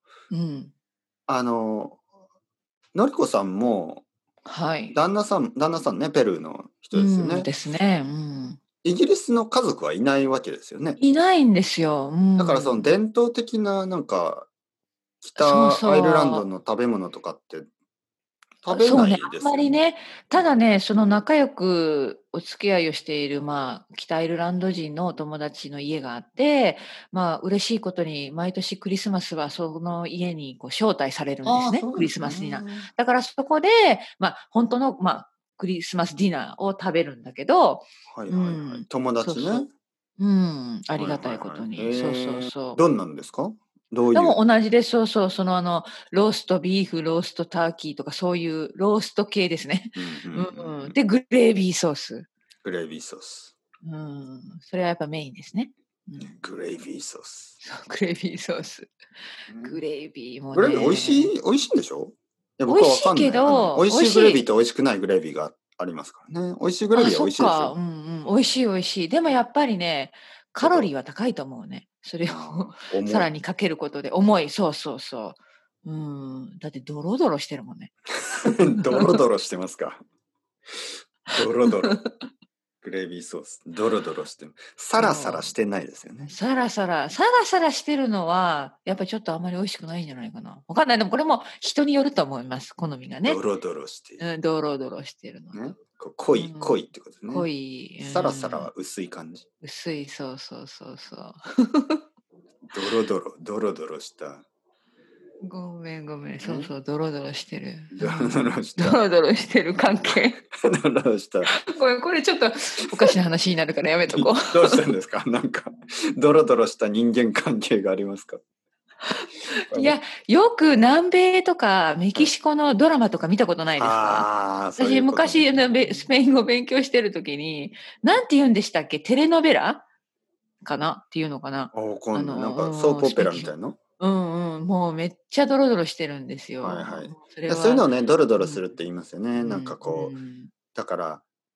うん。あの、のりこさんも、はい。旦那さん、旦那さんね、ペルーの人ですようねん、。ですね、うん。イギリスの家族はいないわけですよね。いないんですよ。うんだからその伝統的ななんかそう北そうアイルランドの食べ物とかって食べそうないねですよね。あんまりねただねその仲良くお付き合いをしている、まあ、北アイルランド人のお友達の家があってまあ嬉しいことに毎年クリスマスはその家にこう招待されるんですねクリスマスにな。だからそこで、まあ、本当の、まあ、クリスマスディナーを食べるんだけど、はいはいはうい。ん友達そうそねう。うん、ありがたいことに、はいはいはいそうへーそうそう。どんなんですかどういでう。も同じです。そうそう。そのあの、ローストビーフ、ローストターキーとかそういうロースト系ですね。うんうんううんん、で、グレービーソース。グレービーソース。うん。それはやっぱメインですね。うん、グレービーソース。そうグレービーソース。グレレービーも、ね。グレービー美味しい、美味しいんでしょいや、僕はわかんない。美味しいけどあの美味美しい味しいグレービーと美味しくないグレービーがありますからね。美味しいグレービーは美味しいですあそよっか、う。んうん。美味しい美味しい。でもやっぱりね、カロリーは高いと思うね。それを重いさらにかけることで重い。そうそうそう。うん。だってドロドロしてるもんね。 ドロドロしてますか。ドロドロ。グレービーソース。ドロドロしてる。サラサラしてないですよね。サラサラ、サラサラしてるのは、やっぱりちょっとあんまり美味しくないんじゃないかな。わかんない。でもこれも人によると思います。好みがねド。ロドロしている。うん、ドロドロしてるの。ね、こう濃い、うん濃いってことね。濃い。うんサラサラは。薄い感じ。薄い、そうそうそうそう。ドロドロ、ドロドロした。ごめんごめん。そうそう、ドロドロしてる。ドロドロしドた。ロドロしてる関係。ドロドロ した。ごめん、これちょっとおかしな話になるからや めとこう。どうしたんですかなんか、ドロドロした人間関係がありますか いや、よく南米とかメキシコのドラマとか見たことないですかああ、そういう私こと昔あのべスペイン語勉強してる時になんて言うんでしたっけテレノベラかなっていうのかなあわかんないあのなんか、ソープオペラみたいな。うんうんもうめっちゃドロドロしてるんですよ。はいはいそいれやはそういうのをね、ドロドロするって言いますよね。うなんかこう、んだから